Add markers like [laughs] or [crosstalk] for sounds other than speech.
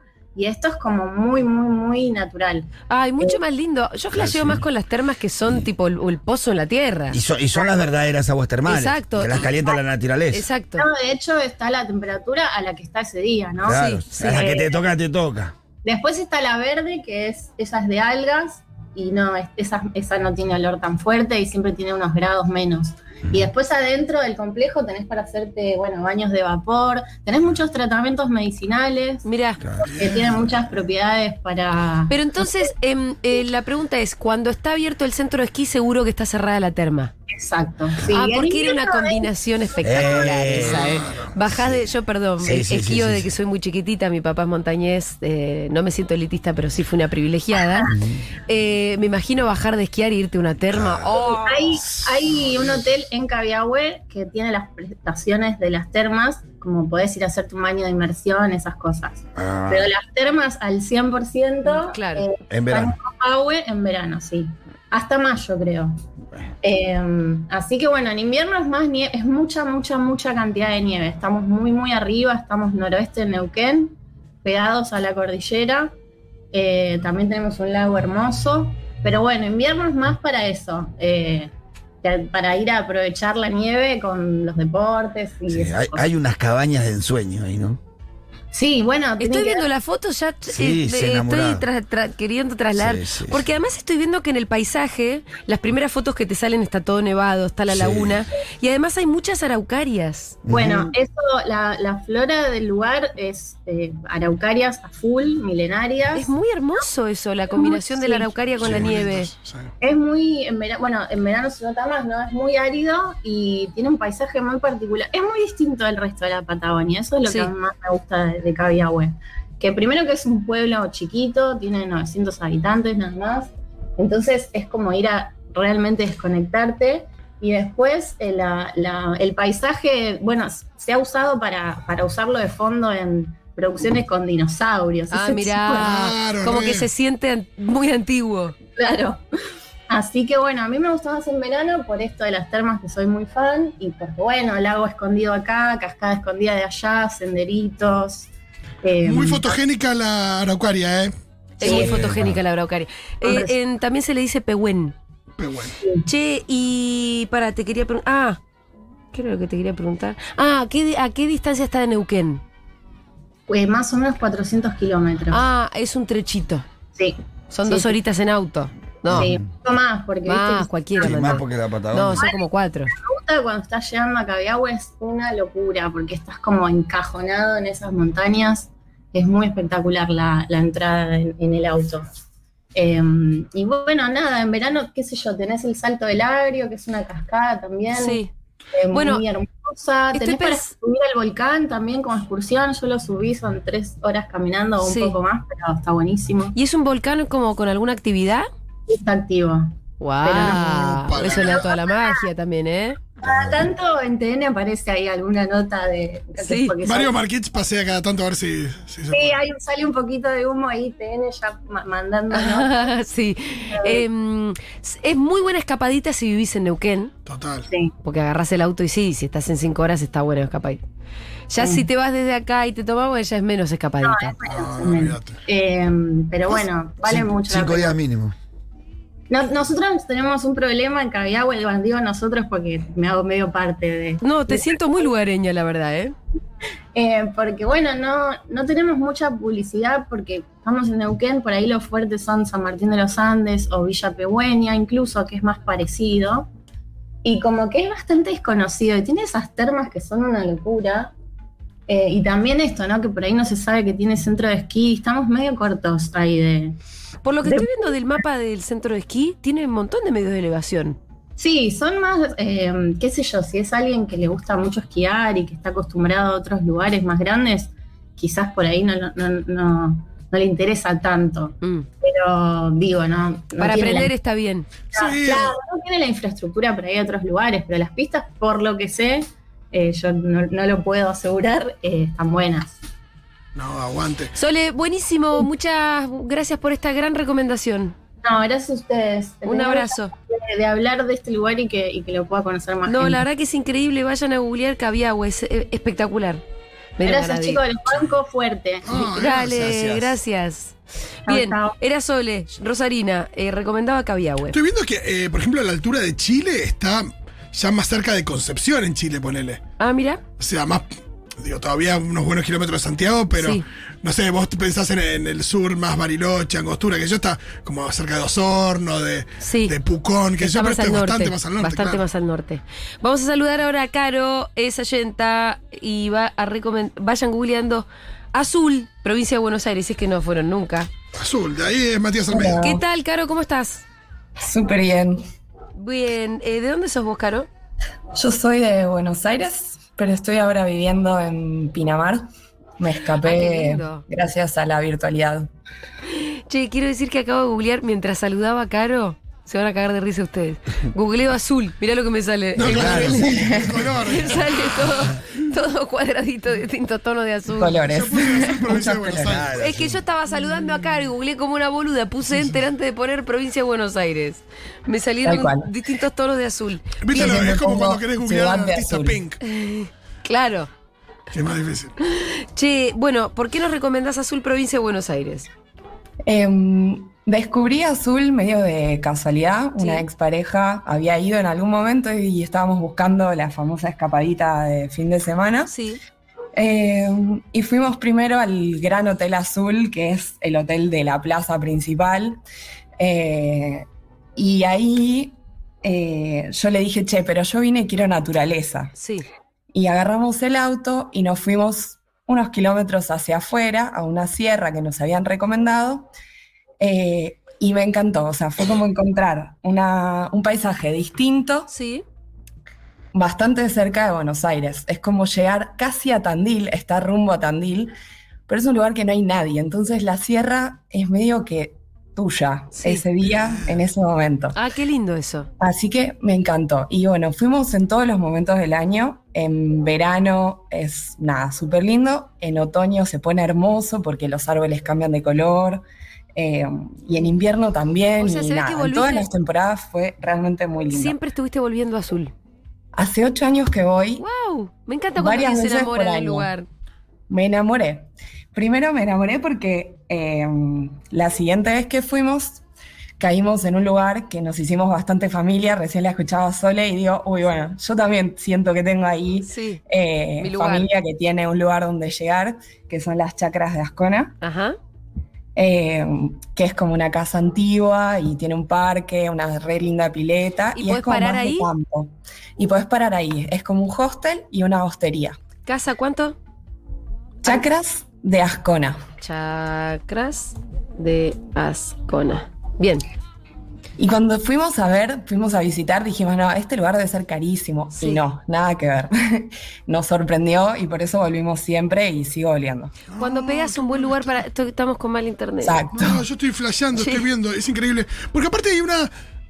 Y esto es como muy, muy, muy natural. Ay, mucho más lindo. Yo flasheo más con las termas que son tipo el, el pozo en la tierra. Y, son- y son las verdaderas aguas termales. Exacto. Que las calienta la naturaleza. Exacto. No, de hecho, está la temperatura a la que está ese día, ¿no? Claro. Sí, sí. a la que te toca, te toca. Después está la verde, que es esas de algas, y no, es- esa, esa no tiene olor tan fuerte y siempre tiene unos grados menos. Y después adentro del complejo tenés para hacerte, bueno, baños de vapor, tenés muchos tratamientos medicinales Mirá. que tienen muchas propiedades para... Pero entonces, em, eh, la pregunta es, cuando está abierto el centro de esquí, seguro que está cerrada la terma. Exacto. sí. ah, Y el porque era una invierno es- combinación espectacular Eh. esa, ¿eh? Bajás de, yo perdón, eh, Sí, sí, sí, esquío sí, de sí. que soy muy chiquitita, mi papá es montañés, eh, no me siento elitista, pero sí fue una privilegiada. Ah. Eh, me imagino bajar de esquiar e irte a una terma. Oh, Hay, hay un hotel en Cabiahue que tiene las prestaciones de las termas, como podés ir a hacerte un baño de inmersión, esas cosas. Pero las termas al 100% Claro. eh, En verano. están en Cabiahue en verano, sí. Hasta mayo, creo. Eh, así que bueno, en invierno es más nie- es mucha, mucha, mucha cantidad de nieve. Estamos muy, muy arriba, estamos noroeste de Neuquén, pegados a la cordillera. Eh, también tenemos un lago hermoso. Pero bueno, invierno es más para eso. eh, que- para ir a aprovechar la nieve con los deportes y Sí, esas hay, cosas. hay unas cabañas de ensueño ahí, ¿no? Sí, bueno, Estoy tienen que viendo ver- las fotos ya t- Sí, eh, se eh, estoy enamoraba. tra- tra- queriendo trasladar. Sí, sí, porque sí. además estoy viendo que en el paisaje, las primeras fotos que te salen está todo nevado, está la Sí. laguna. Y además hay muchas araucarias. Bueno, eso, la, la flora del lugar es eh, araucarias a full, Ah, milenarias. Es muy hermoso eso, la combinación de la araucaria con la nieve. Sí. Es muy, en vera- bueno, en verano se nota más, ¿no? Es muy árido y tiene un paisaje muy particular. Es muy distinto al resto de la Patagonia, eso es lo Sí. que más me gusta de, de Cabiahue. Que primero que es un pueblo chiquito, tiene 900 habitantes nada más, entonces es como ir a realmente desconectarte. Y después eh, la- la- el paisaje, bueno, s- se ha usado para, para usarlo de fondo en producciones con dinosaurios. Ah, ese mirá, Claro, como re. eh. que se siente an- muy antiguo. Claro. Así que bueno, a mí me gusta más en verano por esto de las termas que soy muy fan y pues bueno, lago escondido acá, cascada escondida de allá, senderitos. eh, Muy fotogénica la araucaria, ¿eh? Es muy fotogénica la araucaria. Eh, Hombre. en- también se le dice pehuen. Pero bueno. Che, y para, te quería preguntar. Ah, ¿qué era lo que te quería preguntar? Ah, ¿a qué, di- ¿a qué distancia está de Neuquén? pues, más o menos 400 kilómetros. Ah, es un trechito. sí. Son Sí, dos sí. horitas en auto. No, Sí, un poco más, porque viste más, que cualquiera. Sí, mandó. más porque la Patagonia. no, son como cuatro. costa cuando estás llegando a Cabiagua es una locura porque estás como encajonado en esas montañas. Es muy espectacular la, la entrada en, en el auto. Eh, y bueno, nada, en verano, qué sé yo, tenés el Salto del Agrio, que es una cascada también. Sí. eh, muy Bueno, hermosa. estoy Tenés para pens- subir al volcán también como excursión. Yo lo subí, son tres horas caminando o un Sí. poco más, pero está buenísimo. ¿Y es un volcán como con alguna actividad? Está activo. ¡Wow! Pero no- Eso le da toda la magia también, ¿eh? [laughs] Cada tanto en TN aparece ahí alguna nota de. de- Sí. porque Mario sale- Marquez pasea cada tanto a ver si, si se Sí, hay, sale un poquito de humo ahí, TN ya ma- mandando. ¿no? [laughs] sí. Em, es muy buena escapadita si vivís en Neuquén, Total. Sí. porque agarrás el auto y sí, si estás en cinco horas está buena escapadita. Ya Mm. si te vas desde acá y te tomamos, ya es menos escapadita. No, no, Ah, olvídate. Eh, pero Pues, bueno, vale Cin- mucho. la Cinco pena. días mínimo. No- nosotros tenemos un problema en Cabiagua, y bueno, digo nosotros porque me hago medio parte de. No, te siento muy lugareña, la verdad, ¿eh? Eh, porque bueno, no, no tenemos mucha publicidad porque estamos en Neuquén, por ahí los fuertes son San Martín de los Andes o Villa Pehueña, incluso que es más parecido. Y como que es bastante desconocido y tiene esas termas que son una locura. Eh, y también esto, ¿no? Que por ahí no se sabe que tiene centro de esquí. Estamos medio cortos ahí de... Por lo que estoy viendo del mapa del centro de esquí, tiene un montón de medios de elevación. Sí, son más, eh, qué sé yo, si es alguien que le gusta mucho esquiar y que está acostumbrado a otros lugares más grandes, quizás por ahí no, no, no- no- no le interesa tanto. Mm. Pero digo, no. no Para tiene la- aprender está bien. Sí. Claro, no tiene la infraestructura para ir a otros lugares, pero las pistas, por lo que sé, eh, yo no, no lo puedo asegurar, eh, están buenas. No, aguante. Sole, buenísimo. Muchas gracias por esta gran recomendación. No, gracias a ustedes. Un Tenía abrazo. ganas De, de hablar de este lugar y que, y que lo pueda conocer más. No, gente. la verdad que es increíble. Vayan a googlear Cabiagua. Es eh, espectacular. Me dieron Gracias, ganas de chicos, los banco fuerte. Mm. Ah, Dale, gracias. Chao, Bien, chao. era Sole, Rosarina, eh, recomendaba Cabiahue. Estoy viendo que, eh, por ejemplo, a la altura de Chile está ya más cerca de Concepción en Chile, ponele. Ah, mira. O sea, más. Digo, todavía unos buenos kilómetros de Santiago, pero Sí. no sé, vos pensás en, en el sur más Bariloche, Angostura, que yo está como cerca de Osorno, de, Sí. de Pucón, que Está yo, pero más esto al es norte. bastante más al norte. bastante claro. más al norte. Vamos a saludar ahora a Caro, es Allenta, y va a recomendar. Vayan googleando Azul, provincia de Buenos Aires, si es que no fueron nunca. Azul, de ahí es Matías Almeida. ¿Qué tal, Caro? ¿Cómo estás? Súper bien. Bien, eh, ¿de dónde sos vos, Caro? Yo soy de Buenos Aires, pero estoy ahora viviendo en Pinamar. Me Ah, qué escapé lindo. gracias a la virtualidad. Che, quiero decir que acabo de googlear mientras saludaba a Caro. Se van a cagar de risa ustedes. Googleo azul, mirá lo que [laughs] me sale. No, Eh, claro. el color. eh. Me sale todo, todo cuadradito de distinto tono de azul. Colores. Yo puse Azul, provincia de Muchos Buenos colores. Aires. Es que yo estaba saludando a Caro y googleé como una boluda. Puse enter antes de poner provincia de Buenos Aires. Me salieron Tal cual. distintos tonos de azul. Viste, lo- Bien, es me como pongo cuando querés googlear al Ciudad de artista Azul. Pink, Claro. que es más difícil. Che, bueno, ¿por qué nos recomendás azul provincia de Buenos Aires? Em, descubrí Azul medio de casualidad. Una Sí. expareja había ido en algún momento y estábamos buscando la famosa escapadita de fin de semana. Sí. Eh, y fuimos primero al Gran Hotel Azul, que es el hotel de la plaza principal. Eh, y ahí eh, yo le dije, che, pero yo vine y quiero naturaleza. Sí. Y agarramos el auto y nos fuimos unos kilómetros hacia afuera, a una sierra que nos habían recomendado. Eh, y me encantó, o sea, fue como encontrar una- un paisaje distinto Sí. bastante cerca de Buenos Aires. Es como llegar casi a Tandil, está rumbo a Tandil, pero es un lugar que no hay nadie. Entonces la sierra es medio que tuya Sí. ese día, en ese momento. Ah, qué lindo eso. Así que me encantó. Y bueno, fuimos en todos los momentos del año. En verano es nada, súper lindo. En otoño se pone hermoso porque los árboles cambian de color. Eh, y en invierno también. O sea, y se ve nada, que en todas volviste- las temporadas fue realmente muy lindo. Siempre estuviste volviendo a azul. Hace ocho años que voy. ¡Wow! Me encanta cuando Varias alguien se veces enamora por del año. lugar. Me enamoré. Primero me enamoré porque eh, la siguiente vez que fuimos caímos en un lugar que nos hicimos bastante familia, recién la escuchaba Sole y digo, uy, bueno, yo también siento que tengo ahí Sí. eh, Mi lugar. familia que tiene un lugar donde llegar, que son las chacras de Ascona. Ajá. eh, que es como una casa antigua y tiene un parque, una re linda pileta. ¿Y es podés como parar más de ahí? campo. Y podés parar ahí. Es como un hostel y una hostería. ¿Casa cuánto? Chacras de Ascona. Chacras de Ascona. Bien. Y cuando fuimos a ver, fuimos a visitar, dijimos, no, este lugar debe ser carísimo. Sí. Y no, nada que ver. [laughs] Nos sorprendió y por eso volvimos siempre y sigo oliendo. Cuando pegas un buen lugar para. esto- Estamos con mal internet. Exacto. No, yo estoy flasheando, estoy viendo, es increíble. Porque aparte hay una